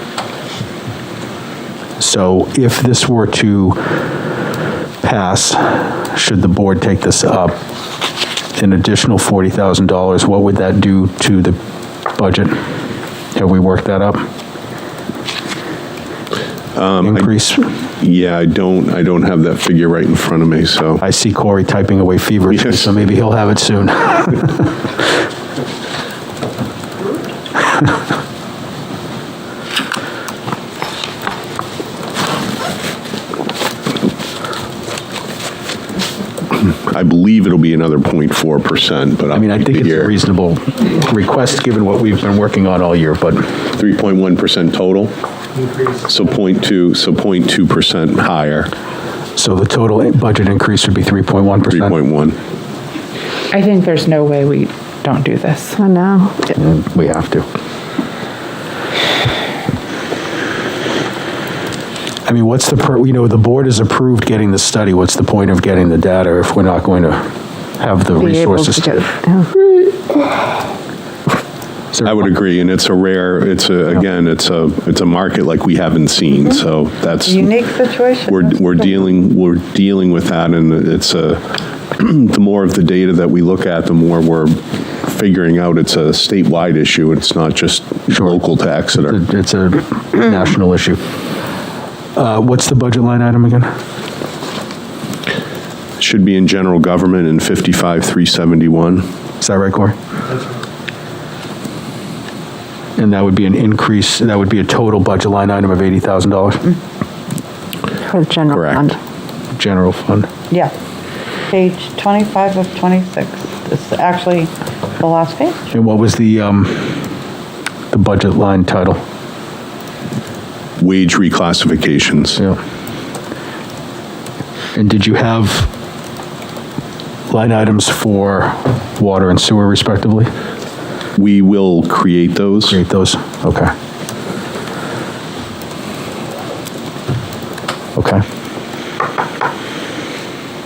So if this were to pass, should the board take this up, an additional $40,000, what would that do to the budget? Have we worked that up? Increase, Yeah, I don't, I don't have that figure right in front of me, so. I see Corey typing away feverishly, Yes. so maybe he'll have it soon. I believe it'll be another 0.4%, but. I mean, I think it's a reasonable request, given what we've been working on all year, but 3.1% total, so 0.2, so 0.2% higher, so the total budget increase would be 3.1%. 3.1. I think there's no way we don't do this. I know. And We have to. I mean, what's the, per- you know, the board has approved getting the study. What's the point of getting the data if we're not going to have the Be able to resources? do- yeah. Is there- I would agree, and it's a rare, it's a, again, it's a, it's a market like we haven't seen, so that's. Unique situation. We're, we're dealing, we're dealing with that, and it's a, the more of the data that we look at, the more we're figuring out it's a statewide issue, it's not just local to Exeter. It's a it's a national issue. Uh, What's the budget line item again? Should be in general government in 55,371. Is that right, Corey? And that would be an increase, that would be a total budget line item of $80,000, For the general Correct. fund. general fund. Yeah. Page 25 of 26. It's actually the last page. And what was the, um, the budget line title? Wage reclassifications. Yeah. And did you have line items for water and sewer respectively? We will create those. Create those, okay. Okay.